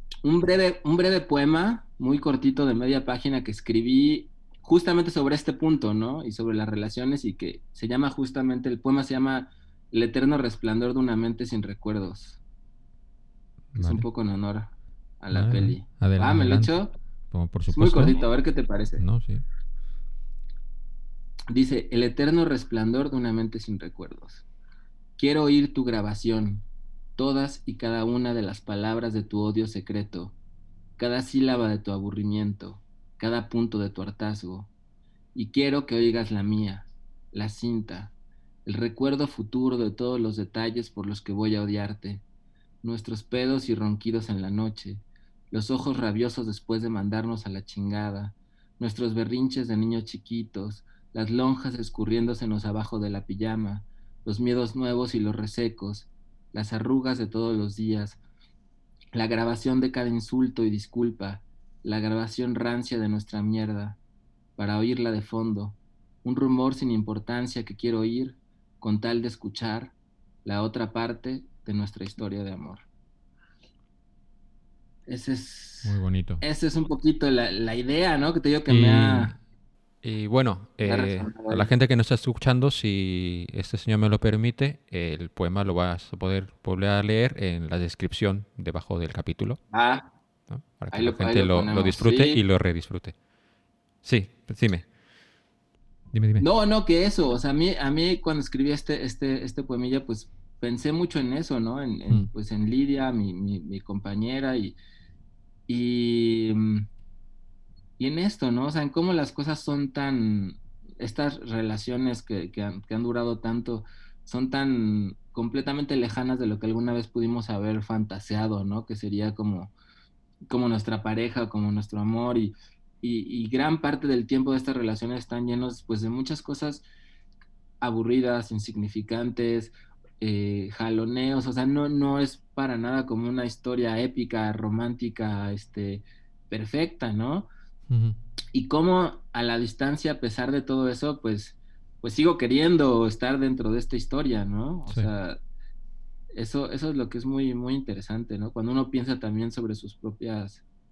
un breve, un breve poema muy cortito de media página que escribí justamente sobre este punto, ¿no? Y sobre las relaciones y que se llama justamente, el poema se llama El eterno resplandor de una mente sin recuerdos. Es un poco en honor a la Vale, peli. adelante, ah, me lo. Como por Es muy cortito, a ver qué te parece. No, sí. Dice, el eterno resplandor de una mente sin recuerdos. Quiero oír tu grabación, todas y cada una de las palabras de tu odio secreto, cada sílaba de tu aburrimiento, cada punto de tu hartazgo. Y quiero que oigas la mía, la cinta, el recuerdo futuro de todos los detalles por los que voy a odiarte, nuestros pedos y ronquidos en la noche, los ojos rabiosos después de mandarnos a la chingada, nuestros berrinches de niños chiquitos, las lonjas escurriéndosenos abajo de la pijama, los miedos nuevos y los resecos, las arrugas de todos los días, la grabación de cada insulto y disculpa, la grabación rancia de nuestra mierda, para oírla de fondo, un rumor sin importancia que quiero oír con tal de escuchar la otra parte de nuestra historia de amor. Ese es, Muy bonito. esa es un poquito la, la idea, ¿no? Que te digo que Y, me ha... y bueno, eh, a la gente que nos está escuchando, si este señor me lo permite, el poema lo vas a poder volver a leer en la descripción debajo del capítulo, Ah, ¿no? para que la lo- gente lo lo, lo ponemos, disfrute sí. y lo redisfrute. Sí, dime. Dime, dime. No, no, que eso, o sea, a mí, a mí cuando escribí este, este, este poemilla, pues pensé mucho en eso, ¿no? En, en, Mm. pues en Lidia, mi, mi, mi compañera, y, y, mm, y en esto, ¿no? O sea, en cómo las cosas son tan, estas relaciones que, que han, durado tanto, son tan completamente lejanas de lo que alguna vez pudimos haber fantaseado, ¿no? Que sería como, como nuestra pareja, como nuestro amor, y, y, y gran parte del tiempo de estas relaciones están llenos pues de muchas cosas aburridas, insignificantes, eh, jaloneos, o sea, no, no es para nada como una historia épica, romántica, este, perfecta, ¿no? Y cómo a la distancia, a pesar de todo eso, pues, pues sigo queriendo estar dentro de esta historia, ¿no? O Sí. sea, eso, eso es lo que es muy, muy interesante, ¿no? Cuando uno piensa también sobre sus propias